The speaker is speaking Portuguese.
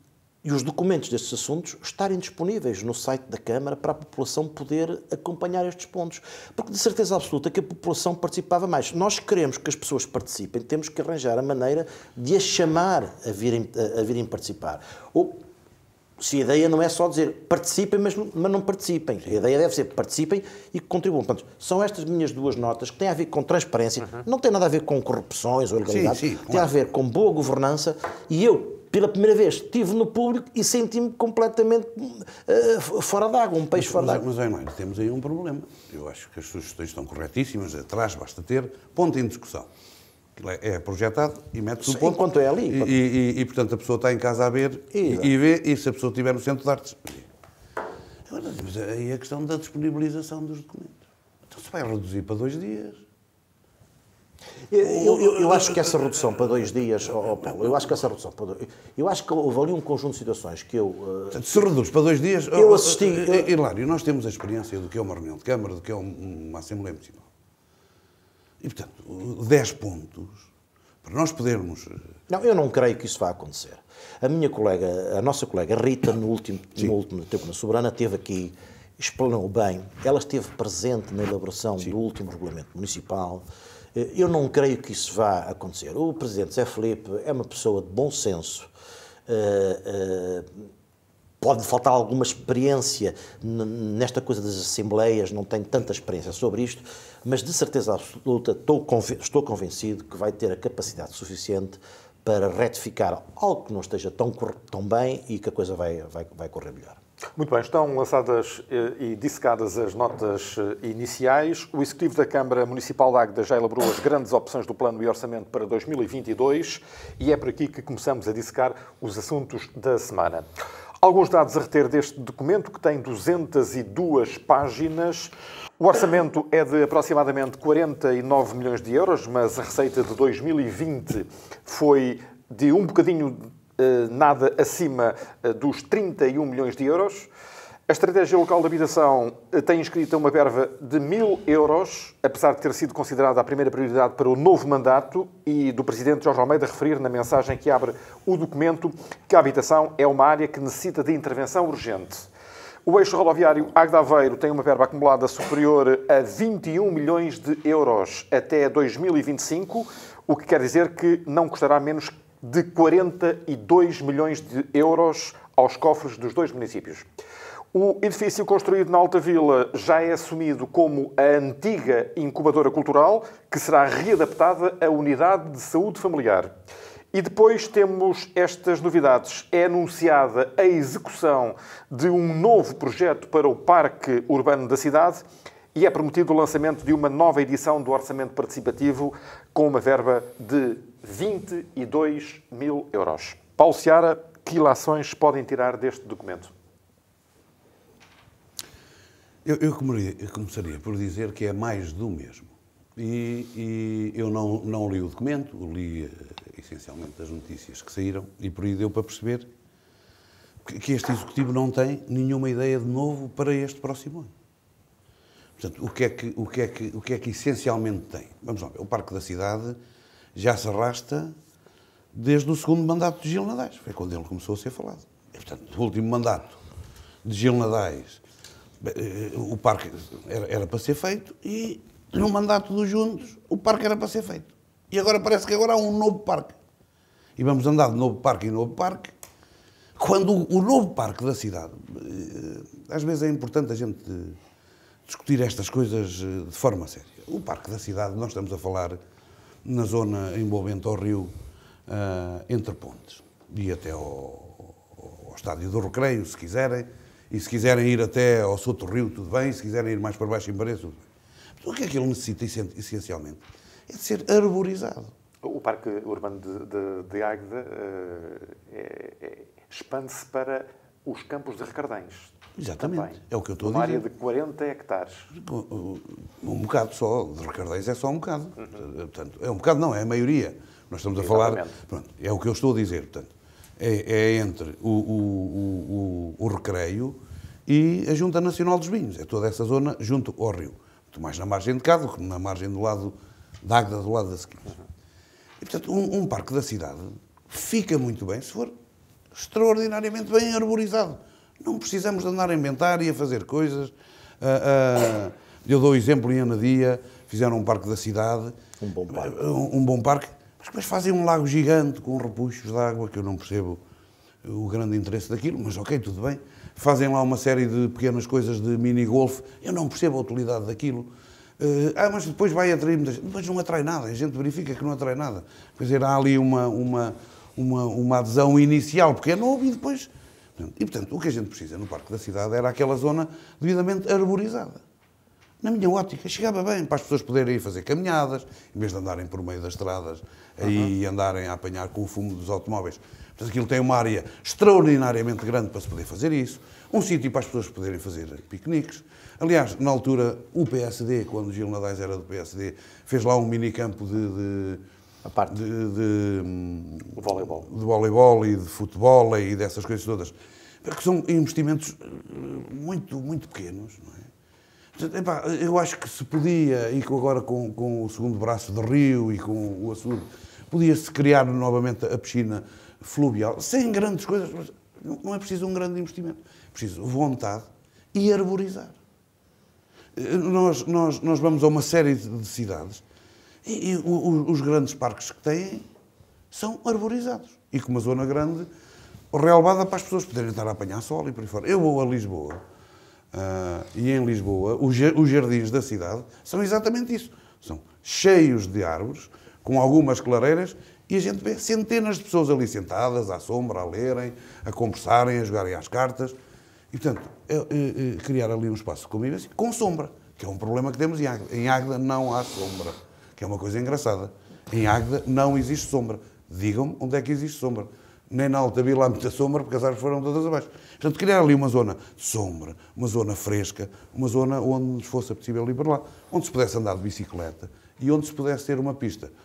e os documentos destes assuntos estarem disponíveis no site da Câmara para a população poder acompanhar estes pontos. Porque de certeza absoluta que a população participava mais. Nós queremos que as pessoas participem, temos que arranjar a maneira de as chamar a virem, a, a virem participar. Ou se a ideia não é só dizer participem, mas, mas não participem. A ideia deve ser participem e contribuam. Portanto, são estas minhas duas notas que têm a ver com transparência, uhum. não tem nada a ver com corrupções ou ilegalidades, sim, sim, tem a ver com boa governança e eu, pela primeira vez, estive no público e senti-me completamente uh, fora d'água, um peixe mas, fora d'água. Mas, mas, mas temos aí um problema. Eu acho que as sugestões estão corretíssimas, atrás basta ter ponto em discussão. É, é projetado e mete-se no ponto. Enquanto é ali. E, e, e, portanto, a pessoa está em casa a ver e, e, vê, e se a pessoa estiver no centro de artes. Agora, mas aí é a questão da disponibilização dos documentos. Então se vai reduzir para dois dias. Eu, eu, eu, acho que essa redução para dois dias, oh, Paulo, eu acho que essa redução para dois, eu acho que houve ali um conjunto de situações que eu. Uh, se reduz para dois dias. Eu assisti. Uh, Hilário, nós temos a experiência do que é uma reunião de Câmara, do que é uma Assembleia Municipal. E, portanto, 10 pontos, para nós podermos... Eh, não, eu não creio que isso vá acontecer. A minha colega, a nossa colega Rita, no último, no último tempo na Soberana, teve aqui, explanou bem, ela esteve presente na elaboração Sim. do último regulamento municipal. Eh, eu não creio que isso vá acontecer. O Presidente Zé Felipe é uma pessoa de bom senso, Uh, uh, pode faltar alguma experiência nesta coisa das assembleias, não tenho tanta experiência sobre isto, mas de certeza absoluta estou convencido que vai ter a capacidade suficiente para retificar algo que não esteja tão, tão bem e que a coisa vai, vai, vai correr melhor. Muito bem, estão lançadas eh, e dissecadas as notas eh, iniciais. O Executivo da Câmara Municipal de Águeda já elaborou as grandes opções do Plano e Orçamento para 2022 e é por aqui que começamos a dissecar os assuntos da semana. Alguns dados a reter deste documento, que tem 202 páginas. O orçamento é de aproximadamente 49 milhões de euros, mas a receita de 2020 foi de um bocadinho nada acima eh, dos 31 milhões de euros. A Estratégia Local de Habitação eh, tem inscrita uma verba de mil euros, apesar de ter sido considerada a primeira prioridade para o novo mandato e do Presidente Jorge Almeida referir na mensagem que abre o documento que a habitação é uma área que necessita de intervenção urgente. O eixo rodoviário Agda-Aveiro tem uma verba acumulada superior a 21 milhões de euros até 2025, o que quer dizer que não custará menos de 42 milhões de euros aos cofres dos dois municípios. O edifício construído na Alta Vila já é assumido como a antiga incubadora cultural, que será readaptada à unidade de saúde familiar. E depois temos estas novidades. É anunciada a execução de um novo projeto para o Parque Urbano da cidade e é prometido o lançamento de uma nova edição do Orçamento Participativo com uma verba de 22 mil euros. Paulo Seara, que ilações podem tirar deste documento? Eu, eu, começaria por dizer que é mais do mesmo. E, e eu não, não li o documento, li uh, essencialmente as notícias que saíram, e por aí deu para perceber que, este Executivo não tem nenhuma ideia de novo para este próximo ano. Portanto, o que é que, o que, é que, o que, é que essencialmente tem? Vamos lá o Parque da Cidade já se arrasta desde o segundo mandato de Gil Nadais. Foi quando ele começou a ser falado. E, portanto, o último mandato de Gil Nadais, eh, o parque era, era para ser feito e no mandato dos Juntos, o parque era para ser feito. E agora parece que agora há um novo parque. E vamos andar de novo parque em novo parque, quando o, novo parque da cidade, eh, às vezes é importante a gente discutir estas coisas eh, de forma séria. O parque da cidade, nós estamos a falar na zona envolvente ao rio, uh, entre pontes, e até ao, ao, estádio do Recreio, se quiserem, e se quiserem ir até ao Soto Rio, tudo bem, se quiserem ir mais para baixo em Paredes, tudo bem. O que é que ele necessita, essencialmente? É de ser arborizado. O Parque Urbano de, de, de Águeda uh, é, é, expande-se para os campos de Recardães. Exatamente, Também. é o que eu estou a dizer. Uma área de 40 hectares. Um bocado só, de Recardães é só um bocado. Uhum. Portanto, é um bocado não, é a maioria. Nós estamos a Exatamente. falar... Pronto, é o que eu estou a dizer, portanto. É, é entre o, o, o, o Recreio e a Junta Nacional dos Vinhos. É toda essa zona junto ao rio muito mais na margem de cá do que na margem do lado da Águeda, do lado da Sequinha. E, portanto, um, um, parque da cidade fica muito bem se for extraordinariamente bem arborizado. Não precisamos de andar a inventar e a fazer coisas. Uh, uh, eu dou o exemplo em Anadia, fizeram um parque da cidade. Um bom parque. Um, um bom parque. Mas depois fazem um lago gigante com repuxos de água que eu não percebo o grande interesse daquilo, mas ok, tudo bem. Fazem lá uma série de pequenas coisas de mini-golf, eu não percebo a utilidade daquilo. Uh, ah, mas depois vai atrair muita gente. Depois não atrai nada, a gente verifica que não atrai nada. Quer dizer, há ali uma, uma, uma, uma adesão inicial, porque é novo e depois. E, portanto, o que a gente precisa no Parque da Cidade era aquela zona devidamente arborizada. Na minha ótica, chegava bem para as pessoas poderem ir fazer caminhadas, em vez de andarem por meio das estradas uhum. e andarem a apanhar com o fumo dos automóveis. Portanto, aquilo tem uma área extraordinariamente grande para se poder fazer isso, um sítio para as pessoas poderem fazer piqueniques. Aliás, na altura, o PSD, quando Gil Nadais era do PSD, fez lá um minicampo de, de a parte de, de, voleibol. de voleibol e de futebol e dessas coisas todas. Que são investimentos eh, muito, muito pequenos, não é? Eu acho que se podia, e agora com, com o segundo braço de Rio e com o açude, podia-se criar novamente a piscina fluvial, sem grandes coisas, mas não é preciso um grande investimento. É preciso vontade e arborizar. Eh, nós, nós, nós vamos a uma série de cidades e, e os grandes parques que têm são arborizados. E com uma zona grande, relevada para as pessoas poderem estar a apanhar sol e por aí fora. Eu vou a Lisboa, uh, e em Lisboa, os, os jardins da cidade são exatamente isso. São cheios de árvores, com algumas clareiras, e a gente vê centenas de pessoas ali sentadas, à sombra, a lerem, a conversarem, a jogarem às cartas. E, portanto, é, é, é, criar ali um espaço de convivência com sombra, que é um problema que temos em Águeda. Em Águeda não há sombra, que é uma coisa engraçada. Em Águeda não existe sombra. Digam-me onde é que existe sombra. Nem na Alta Vila há muita sombra, porque as árvores foram todas abaixo. Portanto, criar ali uma zona de sombra, uma zona fresca, uma zona onde nos fosse possível ir para lá, onde se pudesse andar de bicicleta e onde se pudesse ter uma pista